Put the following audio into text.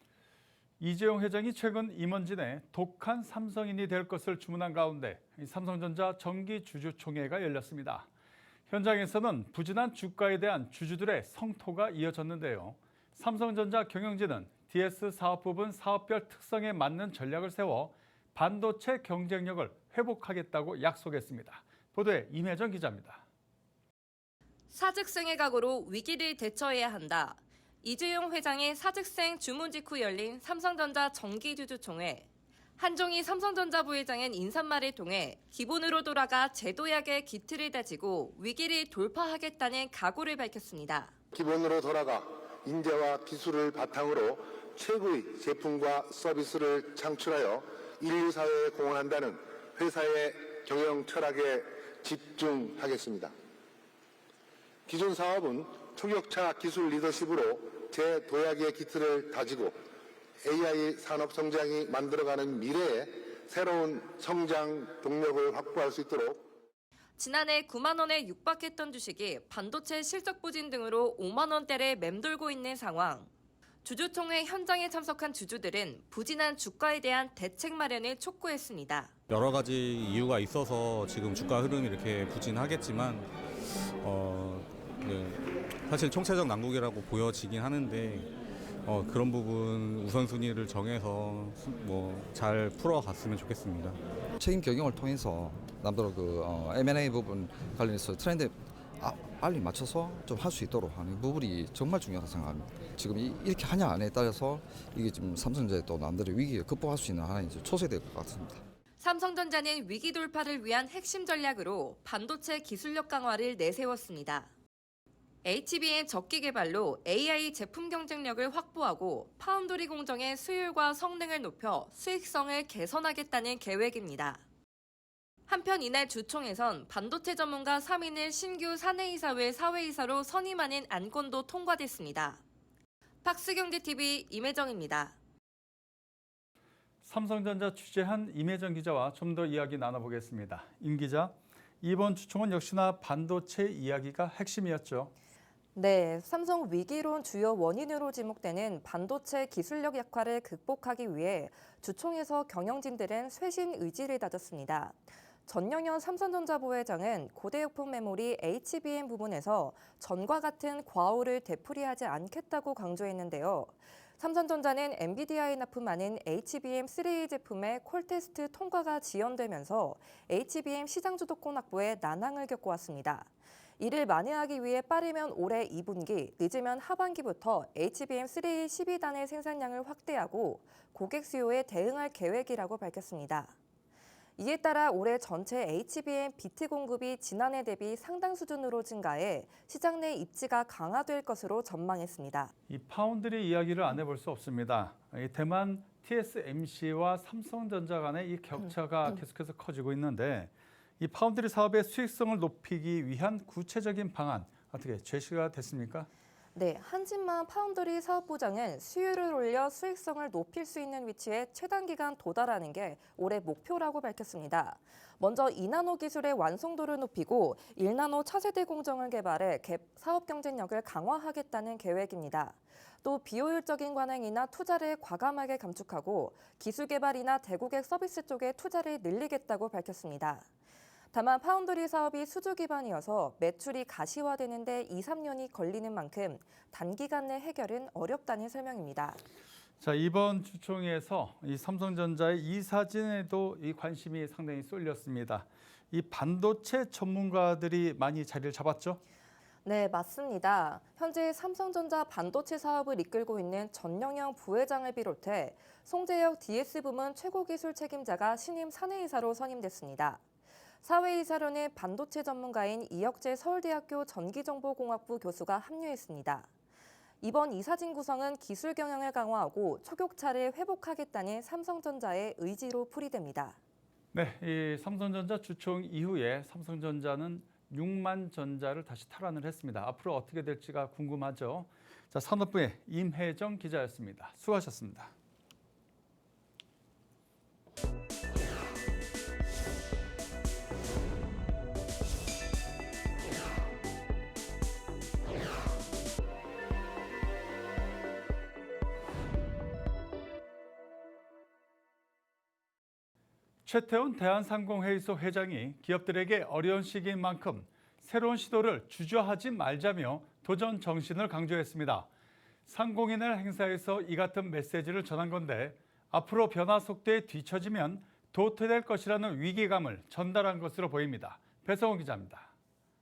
이재용 회장이 최근 임원진의 독한 삼성인이 될 것을 주문한 가운데 이 삼성전자 정기 주주총회가 열렸습니다. 현장에서는 부진한 주가에 대한 주주들의 성토가 이어졌는데요. 삼성전자 경영진은 DS 사업 부분 사업별 특성에 맞는 전략을 세워 반도체 경쟁력을 회복하겠다고 약속했습니다. 보도에 임혜정 기자입니다. 사직생의 각오로 위기를 대처해야 한다. 이재용 회장의 사직생 주문 직후 열린 삼성전자 정기주주총회. 한종희 삼성전자 부회장은 인사말을 통해 기본으로 돌아가 제도약의 기틀을 다지고 위기를 돌파하겠다는 각오를 밝혔습니다. 기본으로 돌아가 인재와 기술을 바탕으로 최고의 제품과 서비스를 창출하여 인류 사회에 공헌한다는 회사의 경영 철학에 집중하겠습니다. 기존 사업은 초격차 기술 리더십으로 제도약의 기틀을 다지고 AI 산업 성장이 만들어가는 미래에 새로운 성장 동력을 확보할 수 있도록 지난해 9만 원에 육박했던 주식이 반도체 실적 부진 등으로 5만 원대를 맴돌고 있는 상황. 주주총회 현장에 참석한 주주들은 부진한 주가에 대한 대책 마련을 촉구했습니다. 여러 가지 이유가 있어서 지금 주가 흐름이 이렇게 부진하겠지만 어, 네, 사실 총체적 난국이라고 보여지긴 하는데 어, 그런 부분 우선순위를 정해서 뭐 잘 풀어갔으면 좋겠습니다. 책임 경영을 통해서 남대로 그 어, M&A 부분 관련해서 트렌드 아, 빨리 맞춰서 좀 할 수 있도록 하는 부분이 정말 중요하다고 생각합니다. 지금 이, 이렇게 하냐 안에 따라서 이게 지금 삼성전자의 또 남들의 위기를 극복할 수 있는 하나의 초세될 것 같습니다. 삼성전자는 위기 돌파를 위한 핵심 전략으로 반도체 기술력 강화를 내세웠습니다. HBM 적기 개발로 AI 제품 경쟁력을 확보하고 파운드리 공정의 수율과 성능을 높여 수익성을 개선하겠다는 계획입니다. 한편 이날 주총에선 반도체 전문가 3인을 신규 사내이사회 사회이사로 선임하는 안건도 통과됐습니다. 박스경제TV 임혜정입니다. 삼성전자 취재한 임혜정 기자와 좀 더 이야기 나눠보겠습니다. 임 기자, 이번 주총은 역시나 반도체 이야기가 핵심이었죠. 네, 삼성 위기론 주요 원인으로 지목되는 반도체 기술력 약화를 극복하기 위해 주총에서 경영진들은 쇄신 의지를 다졌습니다. 전영현 삼성전자 부회장은 고대역폭 메모리 HBM 부분에서 전과 같은 과오를 되풀이하지 않겠다고 강조했는데요. 삼성전자는 엔비디아에 납품하는 HBM3A 제품의 콜테스트 통과가 지연되면서 HBM 시장 주도권 확보에 난항을 겪어왔습니다. 이를 만회하기 위해 빠르면 올해 2분기, 늦으면 하반기부터 HBM3A 12단의 생산량을 확대하고 고객 수요에 대응할 계획이라고 밝혔습니다. 이에 따라 올해 전체 HBM 비트 공급이 지난해 대비 상당 수준으로 증가해 시장 내 입지가 강화될 것으로 전망했습니다. 이 파운드리 이야기를 안 해볼 수 없습니다. 이 대만 TSMC와 삼성전자 간의 이 격차가 계속해서 커지고 있는데 이 파운드리 사업의 수익성을 높이기 위한 구체적인 방안 어떻게 제시가 됐습니까? 네, 한진만 파운드리 사업부장은 수율을 올려 수익성을 높일 수 있는 위치에 최단 기간 도달하는 게 올해 목표라고 밝혔습니다. 먼저 2나노 기술의 완성도를 높이고 1나노 차세대 공정을 개발해 갭 사업 경쟁력을 강화하겠다는 계획입니다. 또 비효율적인 관행이나 투자를 과감하게 감축하고 기술 개발이나 대고객 서비스 쪽에 투자를 늘리겠다고 밝혔습니다. 다만 파운드리 사업이 수주 기반이어서 매출이 가시화되는데 2, 3년이 걸리는 만큼 단기간 내 해결은 어렵다는 설명입니다. 자 이번 주총에서 이 삼성전자의 이 사진에도 이 관심이 상당히 쏠렸습니다. 이 반도체 전문가들이 많이 자리를 잡았죠. 네, 맞습니다. 현재 삼성전자 반도체 사업을 이끌고 있는 전영영 부회장을 비롯해 송재혁 DS 부문 최고 기술 책임자가 신임 사내이사로 선임됐습니다. 사회이사로는 반도체 전문가인 이혁재 서울대학교 전기정보공학부 교수가 합류했습니다. 이번 이사진 구성은 기술 경영을 강화하고 초격차를 회복하겠다는 삼성전자의 의지로 풀이됩니다. 네, 이 삼성전자 주총 이후에 삼성전자는 6만 전자를 다시 탈환을 했습니다. 앞으로 어떻게 될지가 궁금하죠. 자, 산업부의 임혜정 기자였습니다. 수고하셨습니다. 최태원 대한상공회의소 회장이 기업들에게 어려운 시기인 만큼 새로운 시도를 주저하지 말자며 도전 정신을 강조했습니다. 상공인의 행사에서 이 같은 메시지를 전한 건데 앞으로 변화 속도에 뒤처지면 도태될 것이라는 위기감을 전달한 것으로 보입니다. 배성호 기자입니다.